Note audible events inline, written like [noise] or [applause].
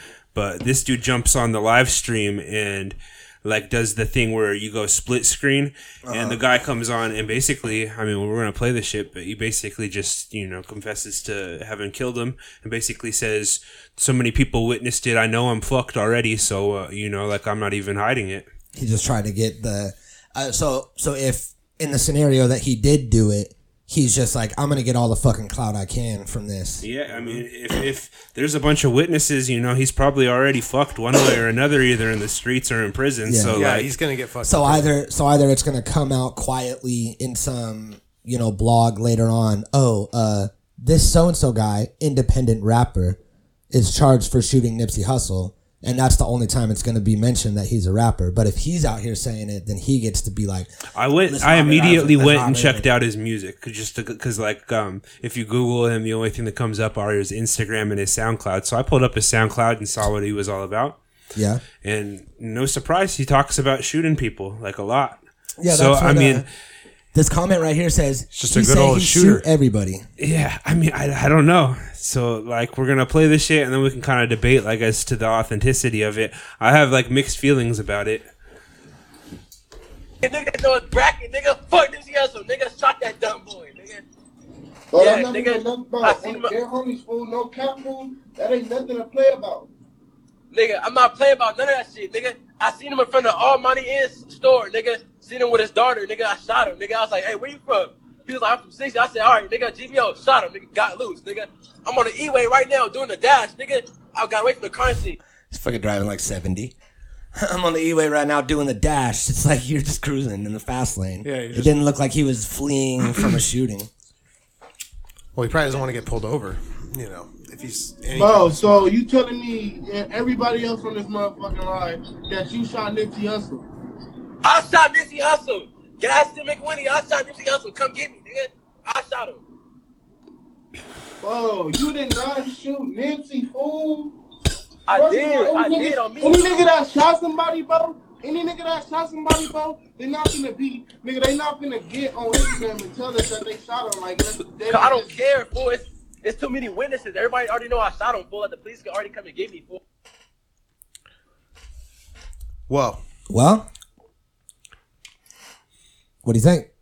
But this dude jumps on the live stream and like does the thing where you go split screen and the guy comes on and basically I mean we're gonna play the shit but he basically just you know confesses to having killed him and basically says so many people witnessed it I know I'm fucked already so uh, you know like I'm not even hiding it He just tried to get the. Uh, so so if in the scenario that he did do it, he's just like, I'm gonna get all the fucking clout I can from this. Yeah, I mean, if, if there's a bunch of witnesses, you know, he's probably already fucked one way or another, either in the streets or in prison. Yeah. So Yeah, like, he's gonna get fucked. So up. either so either it's gonna come out quietly in some you know blog later on. Oh, uh, this so and so guy, independent rapper, is charged for shooting Nipsey Hussle, and that's the only time it's gonna be mentioned that he's a rapper. But if he's out here saying it, then he gets to be like, I went, Listen, I I'll be immediately honest, went that's and not checked out his music 'cause just because, like, um, if you Google him, the only thing that comes up are his Instagram and his SoundCloud. So I pulled up his SoundCloud and saw what he was all about, yeah, and no surprise, he talks about shooting people like a lot. yeah. so I what, mean, uh, this comment right here says just a he good say old he shooter. shoot everybody. Yeah, I mean, I, I don't know. So, like, we're gonna play this shit, and then we can kind of debate, like, as to the authenticity of it. I have like mixed feelings about it. Nigga, no, it's bracket, nigga. Fuck this yeso, nigga. Shot that dumb boy, nigga. But Yeah, I'm not nigga, nigga, nothing I about seen on my- their homies fool, no cap fool. That ain't nothing to play about. Nigga, I'm not playing about none of that shit, nigga. I seen him in front of Almighty Inn's store, nigga. Seen him with his daughter, nigga. I shot him, nigga. I was like, hey, where you from? He was like, I'm from 60. I said, all right, nigga, GBO, shot him, nigga. Got loose, nigga. I'm on the E-way right now doing the dash, nigga. I got away from the currency. He's fucking driving like seventy. [laughs] I'm on the E-way right now doing the dash. It's like you're just cruising in the fast lane. Yeah, you're it just- didn't look like he was [clears throat] fleeing from a shooting. well, he probably doesn't want to get pulled over. You know, if he's any- Bro, so you telling me and everybody else on this motherfucking line that you shot Nipsey Hussle? I shot Nipsey Hussle. Gas to McWinnie. I shot Nipsey Hussle. Come get me, nigga. I shot him. Bro, you did not shoot Nipsey, fool. I First of did, all, I any did nigga- on me. Any nigga that shot somebody, bro, any nigga that shot somebody, bro, they not gonna be, nigga, they not gonna get on Instagram and tell us that they shot him. Like, that's, they, I don't care, fool. It's, it's too many witnesses. Everybody already know I shot him, fool. Like, the police can already come and get me, fool. well, Well, what do you think?